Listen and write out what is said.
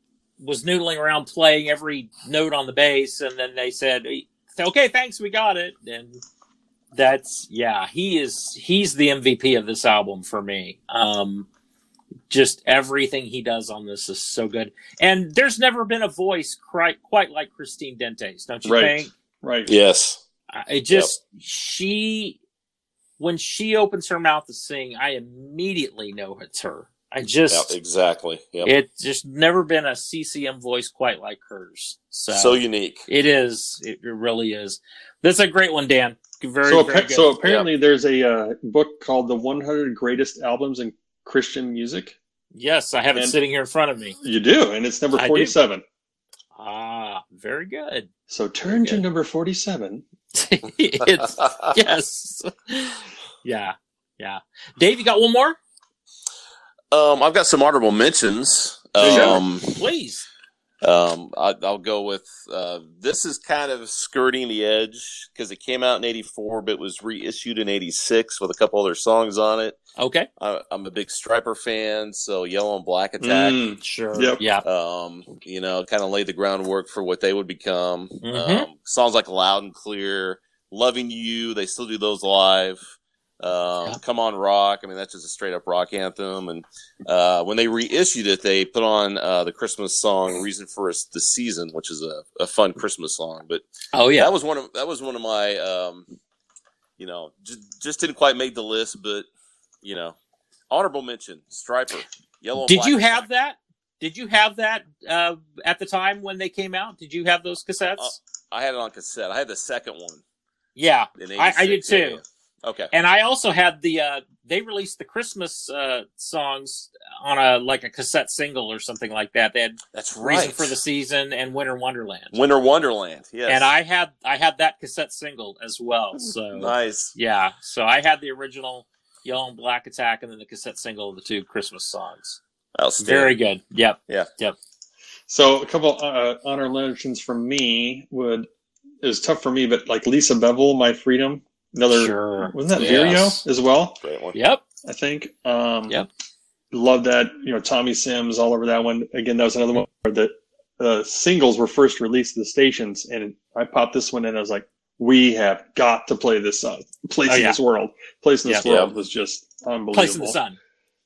was noodling around playing every note on the bass. And then they said, okay, thanks. We got it. And that's, yeah, he is, he's the MVP of this album for me. Um, just everything he does on this is so good. And there's never been a voice quite quite like Christine Dente's, don't you Right. think? Right. Yes. I- It just she when she opens her mouth to sing, I immediately know it's her. I just Yep, exactly. Yep. it's just never been a CCM voice quite like hers. So, so unique. it is. It, it really is. This is a great one, Dan. Very, so, very good. so apparently there's a uh, book called The 100 Greatest Albums in Christian Music. yes, I have it sitting here in front of me. You do, and it's number 47. Ah, very good. So turn to number 47. it's yes. Yeah. Yeah. Dave, you got one more? Um, I've got some honorable mentions. There you go. Um, Please. Um, I, I'll go with uh, this is kind of skirting the edge because it came out in '84, but was reissued in '86 with a couple other songs on it. Okay. I, I'm a big Stryper fan, so Yellow and Black Attack. Mm, Sure. Yep. Yeah. Um, you know, kind of laid the groundwork for what they would become. Mhm. Um, songs like Loud and Clear, Loving You, they still do those live. Um, Yeah. Come on Rock, I mean, that's just a straight up rock anthem. And uh, when they reissued it, they put on uh, the Christmas song Reason for Us the Season, which is a, a fun Christmas song. But Oh yeah. that was one of that was one of my um, you know, just, just didn't quite make the list, but you know, honorable mention, Stryper. Yellow Did you have that? Did you have that uh, at the time when they came out? Did you have those cassettes? Uh, I had it on cassette. I had the second one. yeah. I- I did too. yeah. Okay. And I also had the uh they released the Christmas uh songs on a like a cassette single or something like that. They had That's right. Reason for the Season and Winter Wonderland. Winter Wonderland. Yes. And I had I had that cassette single as well. So nice. yeah. So I had the original Yellow and Black Attack and then the cassette single of the two Christmas songs. Very good. Yep. Yeah. Yep. So a couple uh, honor mentions from me would it was tough for me, but like Lisa Bevill, My Freedom, another Sure. wasn't that Yes. Vireo as well? Great one. Yep. I think. Um, Yep. Love that. You know, Tommy Sims all over that one. Again, that was another one where the uh, singles were first released to the stations, and I popped this one in. I was like, "We have got to play this song. Place Oh, in yeah. this world. Place in this Yeah. world was just unbelievable. Place in the Sun.